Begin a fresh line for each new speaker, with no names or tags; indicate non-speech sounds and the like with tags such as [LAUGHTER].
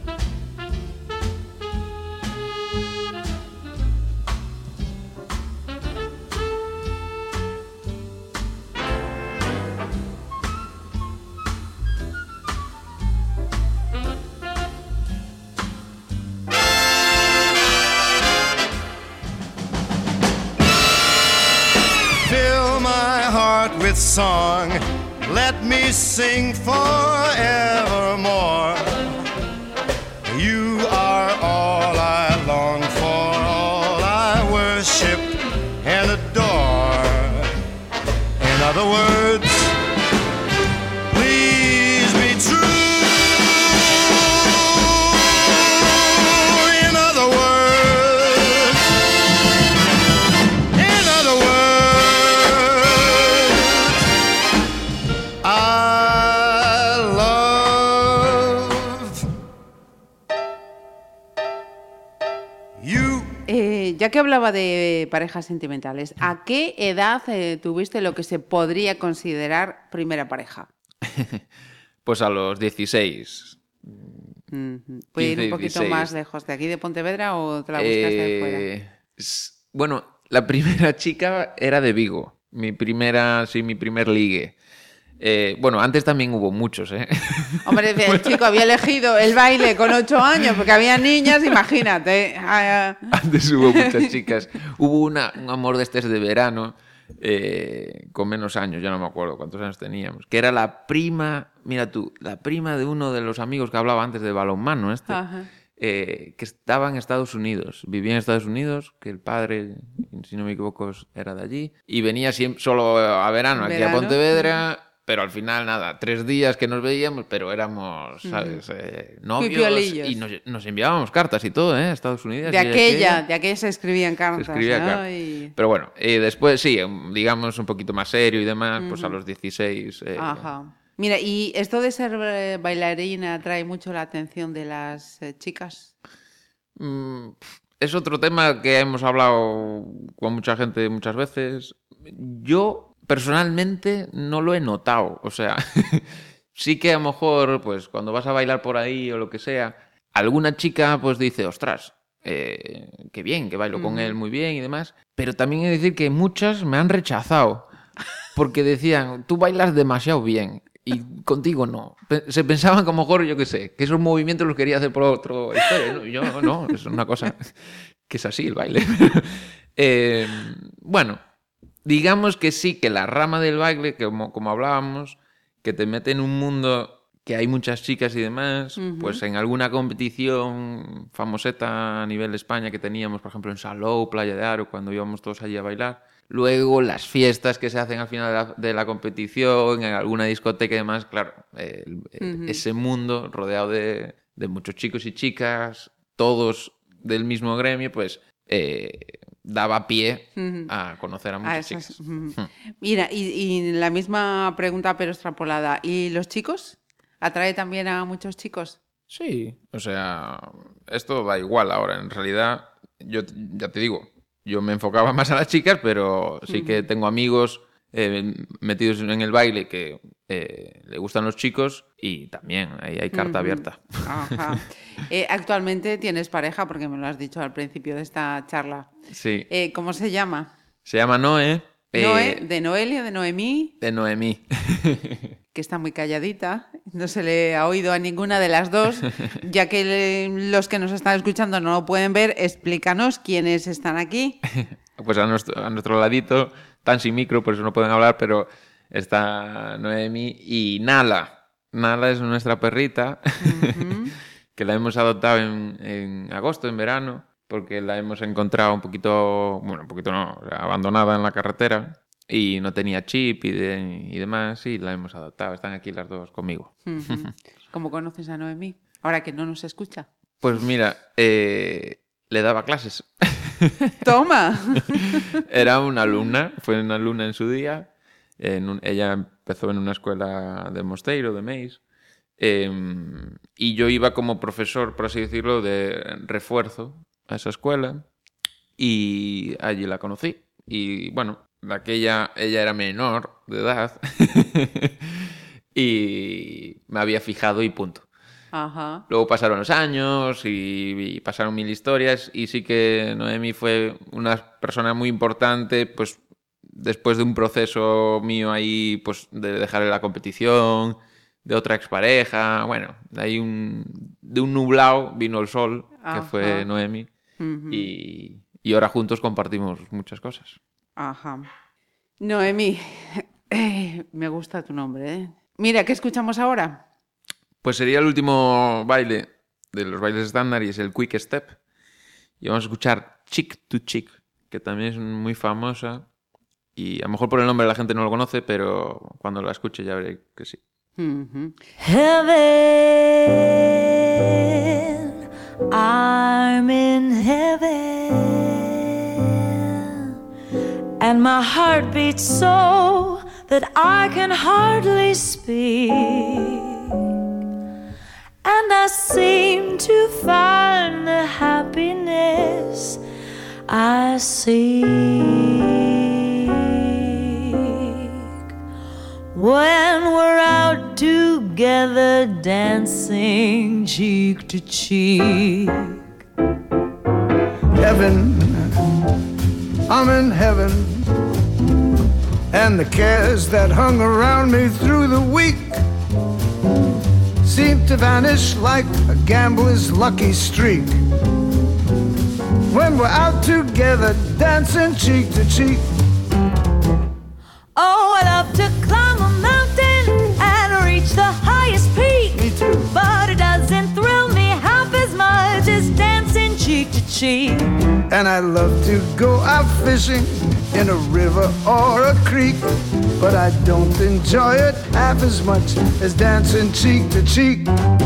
song. Let me sing forevermore.
Ya que hablaba de parejas sentimentales, ¿a qué edad eh, tuviste lo que se podría considerar primera pareja? [LAUGHS]
Pues a los 16.
Ujú. ¿Puede ir un
15,
poquito
16.
más lejos de aquí de Pontevedra o te la buscaste de fuera?
Eh, [LAUGHS] s- Bueno, la [LAUGHS] primera chica era de Vigo. Mi primera, sí, mi primer ligue. Eh, bueno, antes también hubo muchos, ¿eh? [LAUGHS]
Hombre, el chico había elegido el baile con ocho años porque había niñas, imagínate. [LAUGHS]
Antes hubo muchas chicas. Hubo una, un amor de este de verano, eh, con menos años, ya no me acuerdo cuántos años teníamos, que era la prima, mira tú, la prima de uno de los amigos que hablaba antes de balonmano, este,
Ajá.
eh, que estaba en Estados Unidos, vivía en Estados Unidos, que el padre, si no me equivoco, era de allí, y venía siempre, solo a verano aquí
Verano.
a Pontevedra. Pero al final, nada, tres días que nos veíamos, pero éramos, ¿sabes? Eh, novios y nos, nos enviábamos cartas y todo, ¿eh? Estados Unidos.
de aquella, de aquella se escribían
se
cartas.
escribía
¿no?
cartas.
Y-
Pero bueno, eh, después sí, em, digamos un poquito más serio y demás, pues a los 16. eh,
Ajá. Mira, ¿y esto de ser eh, bailarina atrae mucho la atención de las chicas?
mm, es otro tema que hemos hablado con mucha gente muchas veces. Yo personalmente no lo he notado. O sea, [LAUGHS] sí que a lo mejor, pues cuando vas a bailar por ahí o lo que sea, alguna chica pues dice, ostras, eh, qué bien, que bailo con él muy bien y demás. Pero también he de decir que muchas me han rechazado. Porque decían, tú bailas demasiado bien. Y contigo no. Se pensaban lo mejor, yo qué sé, que esos movimientos los quería hacer por otro historia. ¿no? Yo no, es una cosa que es así el baile. [LAUGHS] Eh, bueno, digamos que sí, que la rama del baile, que como, como hablábamos, que te mete en un mundo que hay muchas chicas y demás, pues en alguna competición famoseta a nivel de España que teníamos, por ejemplo, en Salou, Playa de Aro, cuando íbamos todos allí a bailar. Luego las fiestas que se hacen al final de la, de la competición, en alguna discoteca y demás, claro, eh, ese mundo rodeado de, de muchos chicos y chicas, todos del mismo gremio, pues eh, daba pie a conocer a
A
muchas
esas,
chicas.
Mira, y, y la misma pregunta pero extrapolada. ¿Y los chicos? ¿Atrae también a muchos chicos?
Sí, o sea, esto da igual ahora. En realidad, yo ya te digo, yo me enfocaba [LAUGHS] más a las chicas, pero sí que tengo amigos eh, metidos en el baile que eh, le gustan los chicos y también ahí hay carta abierta.
Ajá. [LAUGHS] Eh, actualmente tienes pareja, porque me lo has dicho al principio de esta charla.
Sí,
¿Cómo se llama?
se llama Noé.
Noé, de Noelia, de Noemí,
de Noemí. [LAUGHS]
que está muy calladita. No se le ha oído a ninguna de las dos. [LAUGHS] Ya que le- los que nos están escuchando no lo pueden ver, explícanos quiénes están aquí.
Pues a nuestro, a nuestro ladito, tan sin micro, por eso no pueden hablar, pero está Noemi y Nala. Nala es nuestra perrita, [LAUGHS] que la hemos adoptado en, en agosto, en verano, porque la hemos encontrado un poquito, bueno, un poquito no, abandonada en la carretera y no tenía chip y, de- y demás, y la hemos adoptado. Están aquí las dos conmigo.
Ujú. [LAUGHS] ¿Cómo conoces a Noemí? Ahora que no nos escucha.
Pues mira, eh, le daba clases. [LAUGHS] [LAUGHS]
¡Toma!
Era una alumna, fue una alumna en su día. ella empezó en una escuela de Mosteiro, de Meis. em, y yo iba como profesor, por así decirlo, de refuerzo a esa escuela. Y allí la conocí. Y bueno, aquella, ella era menor de edad. [LAUGHS] y me había fijado y punto.
Ajá.
Luego pasaron los años y, y pasaron mil historias y sí que Noemi fue una persona muy importante, pues después de un proceso mío ahí, pues de dejar la competición, de otra expareja, bueno, de ahí un, de un nublado vino el sol, que fue Noemi, y, y ahora juntos compartimos muchas cosas.
Ajá. Noemí, [LAUGHS] Eh, me gusta tu nombre, ¿eh? Mira, ¿qué escuchamos ahora?
Pues sería el último baile de los bailes estándar y es el Quick Step. Y vamos a escuchar Chick to Chick, que también es muy famosa. Y a lo mejor por el nombre la gente no lo conoce, pero cuando la escuche ya veré que sí.
Ujú.
Heaven, I'm in heaven, and my heart beats so that I can hardly speak, seem to find the happiness I seek when we're out together dancing cheek to cheek.
Heaven, I'm in heaven. And the cares that hung around me through the week seem to vanish like a gambler's lucky streak. When we're out together dancing cheek to cheek.
Oh, I love to climb a mountain and reach the highest peak.
Me too.
But it doesn't thrill me half as much as dancing cheek to cheek.
And I love to go out fishing in a river or a creek. But I don't enjoy it half as much as dancing cheek to cheek.